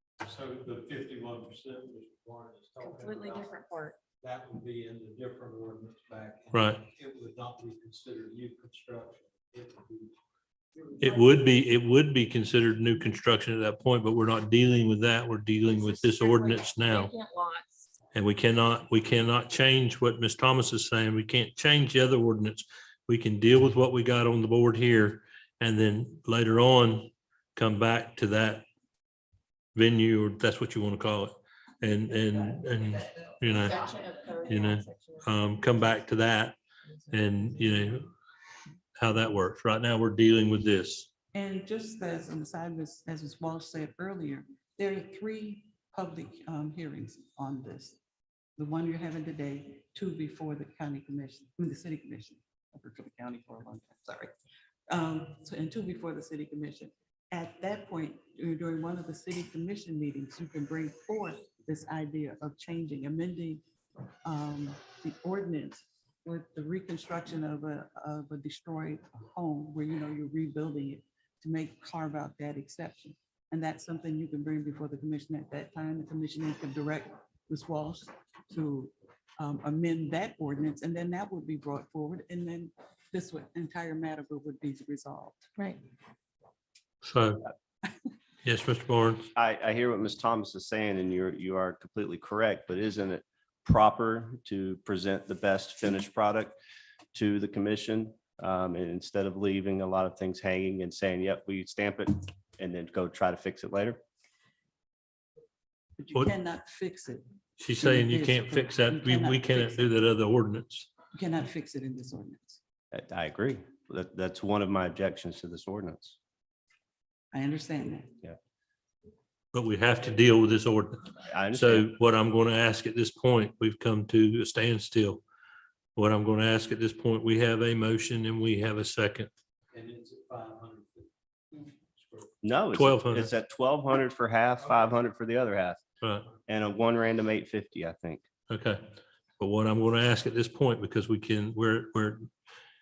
so the fifty-one percent Mr. Warren is talking about. Completely different part. That would be in the different ordinance back. Right. It would not be considered new construction. It would be. It would be, it would be considered new construction at that point, but we're not dealing with that. We're dealing with this ordinance now. Vacant lots. And we cannot, we cannot change what Ms. Thomas is saying. We can't change the other ordinance. We can deal with what we got on the board here and then later on come back to that venue, or if that's what you want to call it. And, and, and, you know, Section of code, You not know, section of- um, come back to that and, you know, how that works. Right now, we're dealing with this. And just as an aside, as, as Ms. Walsh said earlier, there are three public um, hearings on this. The one you're having today, two before the county commission, I mean, the city commission. I've worked for the county for a long time, sorry. Um, so- and two before the city commission. At that point, dur- during one of the city commission meetings, you can bring forth this idea of changing, amending um, the ordinance with the reconstruction of a, of a destroyed home where, you know, you're rebuilding it to make, carve out that exception. And that's something you can bring before the commission at that time. The commission then can direct Ms. Walsh to um, amend that ordinance, and then that would be brought forward, and then this would- entire matter would would be resolved. Right. So, yes, Mr. Barnes. I, I hear what Ms. Thomas is saying and you're, you are completely correct, but isn't it proper to present the best finished product to the commission? Um, and instead of leaving a lot of things hanging and saying, yep, we stamp it and then go try to fix it later? But you What- cannot fix it. She's saying you can't fix that. We, we cannot do that other ordinance. You cannot fix it in this ordinance. I, I agree. That, that's one of my objections to this ordinance. I understand that. But we have to deal with this ordinance. I So understand. what I'm going to ask at this point, we've come to a standstill. What I'm going to ask at this point, we have a motion and we have a second. And it's at five hundred feet. No, it's, 1200. it's at twelve hundred for half, five hundred for the other half Right, and a one random eight fifty, I think. okay. But what I'm going to ask at this point, because we can, we're, we're,